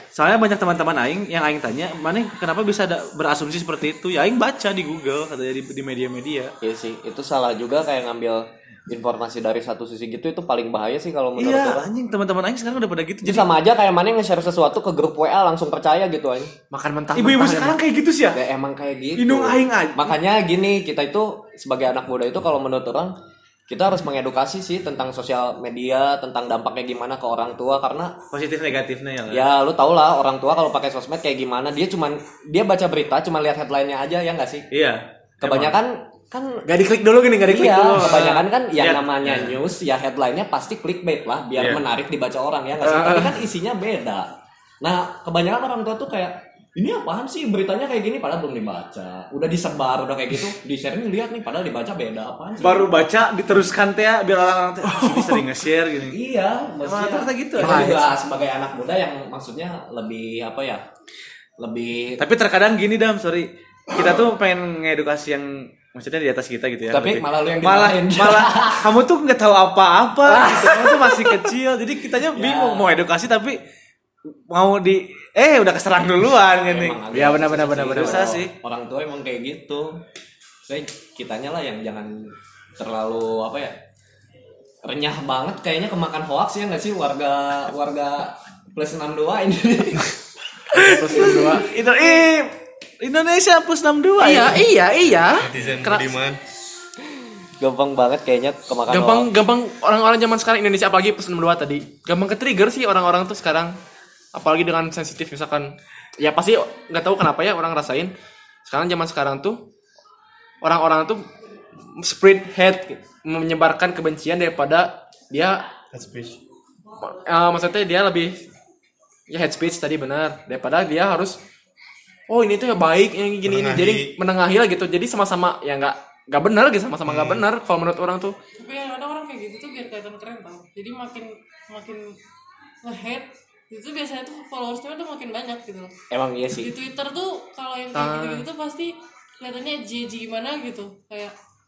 soalnya banyak teman-teman aing yang aing tanya mana kenapa bisa ada berasumsi seperti itu ya aing baca di Google katanya di, di media-media Iya sih itu salah juga kayak ngambil informasi dari satu sisi gitu itu paling bahaya sih kalau menurut iya orang anjing teman-teman aing sekarang udah pada gitu jadi jadi sama aja kayak mana yang nge-share sesuatu ke grup WA langsung percaya gitu aja Makan mentah. ibu-ibu sekarang kayak gitu sih ya ya emang kayak gitu Indung aing aja makanya gini kita itu sebagai anak muda itu kalau menurut orang kita harus mengedukasi sih tentang sosial media tentang dampaknya gimana ke orang tua karena positif negatifnya ya lah. Ya lu tau lah orang tua kalau pakai sosmed kayak gimana dia cuman dia baca berita cuman lihat headline-nya aja ya nggak sih iya kebanyakan kan Gak diklik dulu gini, gak diklik iya dulu. kebanyakan kan yang Lihat. namanya news ya headline-nya pasti clickbait lah biar Iya. Eh. menarik dibaca orang ya nggak sih tapi kan isinya beda nah kebanyakan orang tua tuh kayak ini apaan sih beritanya kayak gini padahal belum dibaca udah disebar udah kayak gitu di share nih lihat nih padahal dibaca beda apaan sih baru baca diteruskan teh ya, biar Oh. orang-orang teh "Sini sering nge-share gini Iya, maksudnya rata-rata gitu kita aja. juga sebagai anak muda yang maksudnya lebih apa ya? Iya. Lebih Tapi terkadang gini dam, sorry. Kita tuh pengen ngedukasi yang maksudnya di atas kita gitu ya. Tapi Berarti. malah lu yang malah, dimarahin. malah kamu tuh nggak tahu apa-apa. Ah. gitu. Kamu tuh masih kecil, jadi kitanya Ya. bingung mau edukasi tapi mau di eh udah keserang duluan gini. Iya, emang agak Ya benar benar benar benar. Susah sih. orang tua emang kayak gitu. Saya kitanya lah yang jangan terlalu apa ya? Renyah banget kayaknya kemakan hoax ya nggak sih warga warga plus 62 ini. Terus kedua. Itu ih, Indonesia plus Iya, 62 ya. iya, iya. netizen Kena- budiman Gampang banget kayaknya kemakan Gampang gampang orang-orang zaman sekarang Indonesia apalagi plus 62 tadi. Gampang ke-trigger sih orang-orang tuh sekarang. Apalagi dengan sensitif misalkan. Ya pasti nggak tahu kenapa ya orang rasain. Sekarang zaman sekarang tuh orang-orang tuh spread hate menyebarkan kebencian daripada dia Hate speech Eh, maksudnya dia lebih ya head speech tadi benar daripada dia harus oh ini tuh ya baik yang gini ini Menengahi. jadi menengahi lah gitu jadi sama-sama ya nggak nggak benar gitu sama-sama nggak Hmm. benar kalau menurut orang tuh tapi yang ada orang kayak gitu tuh biar kelihatan keren tau jadi makin makin nge-hate itu biasanya tuh followersnya tuh makin banyak gitu loh Emang iya sih. di Twitter tuh kalau yang kayak gitu gitu tuh pasti kelihatannya jj gimana gitu kayak